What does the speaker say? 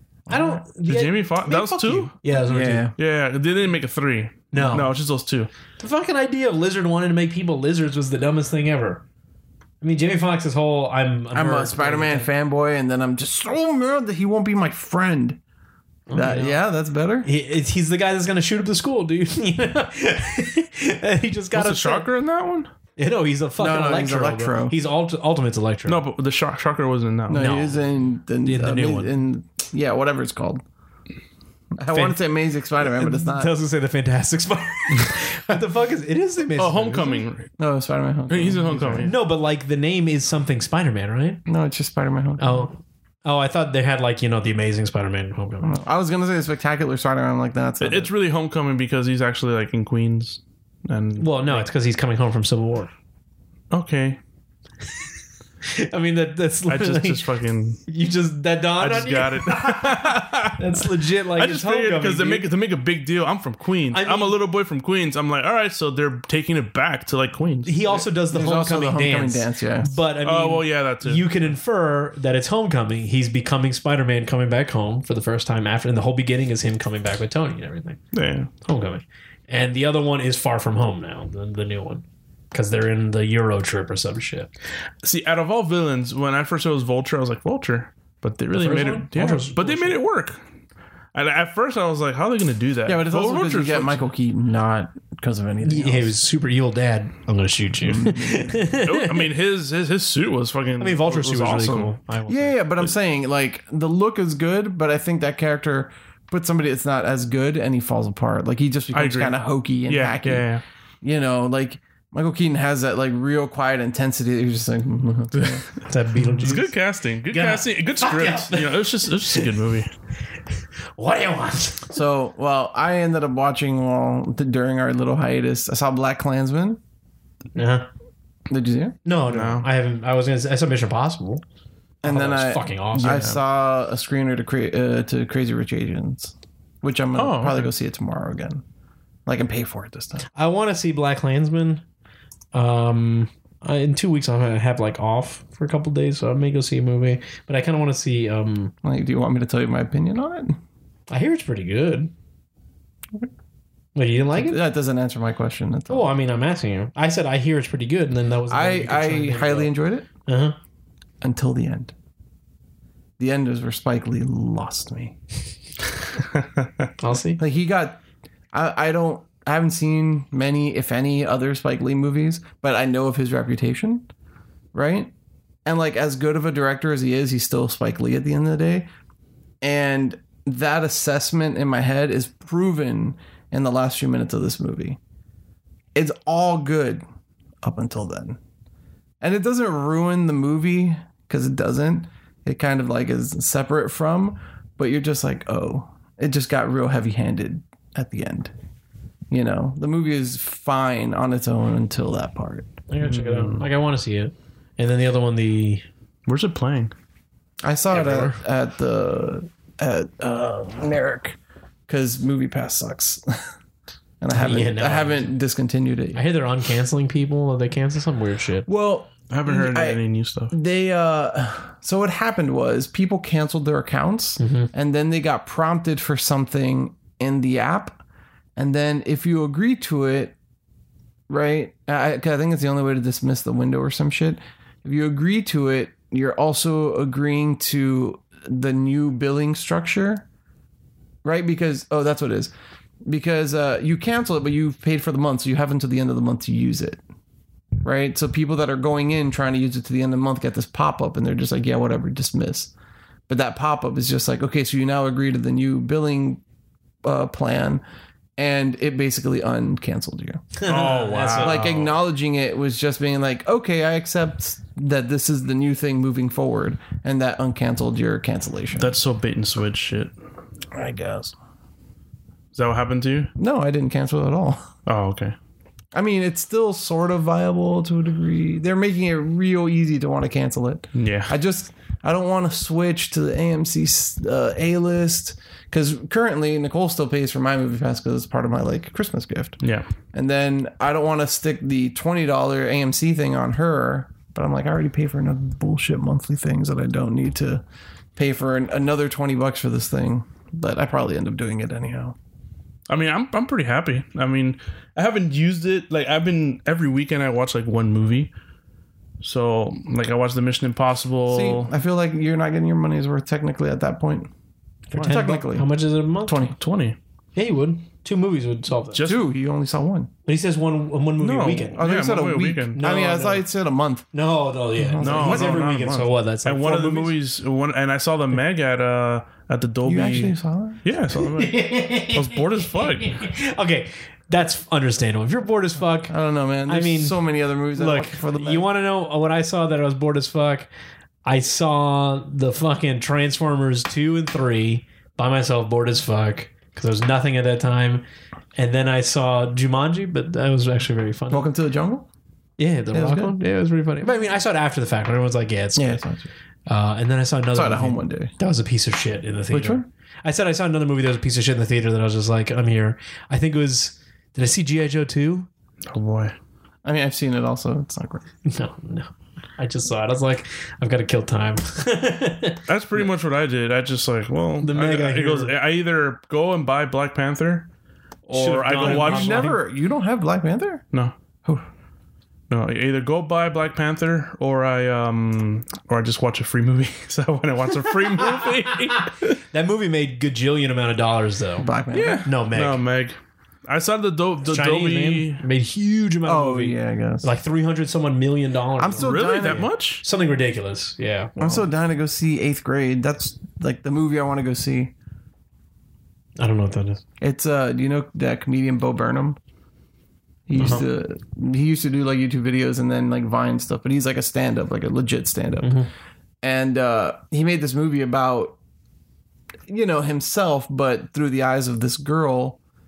I don't. Did yeah, Jamie Foxx? That was two. Yeah, those were Yeah. two. Yeah, they didn't make a three. No. no, it's just those two. The fucking idea of lizard wanting to make people lizards was the dumbest thing ever. I mean, Jamie Foxx's whole "I'm a I'm a nerd" Spider Man fanboy, and then I'm just so mad that he won't be my friend. That, yeah, that's better. He, it's- he's the guy that's gonna shoot up the school, dude. You know? and he just got What's the upset. shocker in that one? Yeah, no, he's a fucking No, no, he's electro. bro. He's, Electro. Ult- Ultimate's electro. No, but the shock shocker wasn't in that No, one. he is in, in Yeah, the new ama- one. in- yeah, whatever it's called. I want to say Amazing Spider Man, but it's not. I was gonna say the Fantastic Spider. what the fuck is it? Is the Amazing Oh, Spider-Man, homecoming. No, Spider Man. He's in isn't it? homecoming. No, but like the name is something Spider-Man, right? Mm-hmm. No, it's just Spider Man. Oh, oh, I thought they had like you know the Amazing Spider-Man Homecoming. Mm-hmm. I was gonna say the Spectacular Spider Man. I'm like, that's not It's really homecoming because he's actually like in Queens, and Well, no, it's because he's coming home from Civil War. Okay. I mean, that that's I literally just, just fucking you just that dawned I just on got you. it. That's legit. Like I just figured because they make they make a big deal. I'm from Queens. I I'm a mean- little boy from Queens. I'm like, all right, so they're taking it back to like Queens. He also does the There's also homecoming, the homecoming dance. dance, yeah. But I mean, Oh well, yeah, that's it. you can infer that it's homecoming. He's becoming Spider-Man, coming back home for the first time after, and the whole beginning is him coming back with Tony and everything. yeah. Homecoming, and the other one is Far From Home now, the, the new one, because they're in the Euro trip or some shit. See, out of all villains, when I first saw it was Vulture, I was like Vulture, but they really first made it. one? Yeah, Vulture's- but they made it work. And at first, I was like, how are they going to do that? Yeah, but it's also because you Vulture's get fucking- Michael Keaton, not because of anything. He else. was super evil dad. I'm gonna shoot you. I I mean, his his his suit was fucking. I mean, Vulture suit was really cool. I will Yeah, yeah, but I'm saying like the look is good, but I think that character puts somebody that's not as good, and he falls apart. Like he just becomes agree. kind of hokey and Yeah, hacky. yeah, yeah. You know, like Michael Keaton has that like real quiet intensity. that You're just like, "Mhm." say. that Beetlejuice. It's good casting, good Yeah. casting, good script. yeah. You know, it was just it was just a good movie. What do you want? so well, I ended up watching while during our little hiatus. I saw Black Klansman. Uh-huh. Did you see it? No, no, No. I haven't. I was gonna say I saw Mission Possible. And then Oh, that was I fucking awesome. I Yeah. saw a screener to cra- uh, to Crazy Rich Asians, which I'm gonna Oh, probably okay. go see it tomorrow again. Like and pay for it this time. I want to see Black Klansman. Um, I, in two weeks I'm gonna have like off for a couple days, so I may go see a movie. But I kind of want to see. Um, Like, do you want me to tell you my opinion on it? I hear it's pretty good. Wait, you didn't like it? That doesn't answer my question. At all. Well, I mean, I'm asking you. I said I hear it's pretty good, and then that was. I I highly enjoyed it Uh-huh. until the end. The end is where Spike Lee lost me. I'll see. Like he got, I I don't I haven't seen many if any other Spike Lee movies, but I know of his reputation, right? And like as good of a director as he is, he's still Spike Lee at the end of the day, and that assessment in my head is proven in the last few minutes of this movie. It's all good up until then. And it doesn't ruin the movie because it doesn't. It kind of like is separate from, but you're just like, oh, it just got real heavy handed at the end. You know, the movie is fine on its own until that part. I gotta check it Hmm. out. Like I want to see it. And then the other one, the Where's it playing? I saw it at, at the at uh, Merrick because Movie Pass sucks, and I haven't Yeah, no, I haven't discontinued it. I hear they're uncanceling people. Or they cancel some weird shit. Well, I haven't heard I- any new stuff. they uh so what happened was people canceled their accounts and then they got prompted for something in the app and then if you agree to it right I, 'cause I think it's the only way to dismiss the window or some shit if you agree to it you're also agreeing to the new billing structure right because oh that's what it is because uh, you cancel it but you've paid for the month so you have until the end of the month to use it right? So people that are going in trying to use it to the end of the month get this pop up and they're just like, yeah, whatever, dismiss. But that pop up is just like, okay, so you now agree to the new billing uh, plan and it basically uncanceled you. Oh, That's wow. it. Like acknowledging it was just being like, okay, I accept that this is the new thing moving forward and that uncanceled your cancellation. That's so bait and switch shit. I guess. Is that what happened to you? No, I didn't cancel at all. Oh, okay. I mean, it's still sort of viable to a degree. They're making it real easy to want to cancel it. Yeah. I just I don't want to switch to the AMC uh, A list because currently Nicole still pays for my movie pass because it's part of my like Christmas gift, yeah. and then I don't want to stick the twenty dollar AMC thing on her. But I'm like, I already pay for enough bullshit monthly things that I don't need to pay for an, another twenty bucks for this thing. But I probably end up doing it anyhow. I mean, I'm I'm pretty happy. I mean, I haven't used it. Like I've been every weekend I watch like one movie. So like I watched the Mission Impossible. See, I feel like you're not getting your money's worth technically at that point. For Well, 10 technically. bucks- how much is it a month? Twenty. Twenty. Yeah, you would. Two movies would solve that. Just Two. You only saw one. but he says one one movie No. a weekend. I thought Yeah, you said a movie a week. weekend. I No, mean, I no. thought you said a month. No, no, yeah, No, He's no, every not a weekend. month. So what? That's like and one four of the movies. One and I saw the Meg at uh at the Dolby. You actually saw that? yeah, I saw the Meg. I was bored as fuck. okay, that's understandable. If you're bored as fuck, I don't know, man. There's mean, so many other movies. look. I Uh, for the you want to know what I saw that I was bored as fuck? I saw the fucking Transformers two and three by myself, bored as fuck, because there was nothing at that time. And then I saw Jumanji, but that was actually very fun. Welcome to the Jungle. yeah, the it was rock good. one. Yeah, it was pretty funny. But I mean, I saw it after the fact. Everyone's like, "Yeah, it's Yeah, yeah." I saw it too. Uh, and then I saw another. saw it at movie. home one day. That was a piece of shit in the theater. one? I said I saw another movie that was a piece of shit in the theater that I was just like, I'm here. I think it was. Did I see GI Joe two? Oh boy. I mean, I've seen it also. It's not great. No, no. I just saw it. I was like, I've got to kill time. That's pretty much what I did. I just like, well, the Meg I, I it goes, hear. I either go and buy Black Panther, or Should've I gone go and watch. watched You never. You don't have Black Panther. No. Whew. No, I either go buy Black Panther or I um or I just watch a free movie. so when I watch a free movie, that movie made gajillion amount of dollars though. Black Panther. yeah, No, Meg. no Meg. I saw the dope the Chinese, Dolby. man. made huge amount of Oh movie. yeah, I guess. Like three hundred someone million dollars. I'm still Really, dying. that much? something ridiculous. Yeah. I'm so dying to go see Eighth Grade. That's like the movie I want to go see. I don't know what that is. It's uh, do you know that comedian Bo Burnham? He used Uh-huh. to he used to do like YouTube videos and then like Vine stuff, but he's like a stand up, like a legit stand up. Mm-hmm. And uh, he made this movie about you know himself, but through the eyes of this girl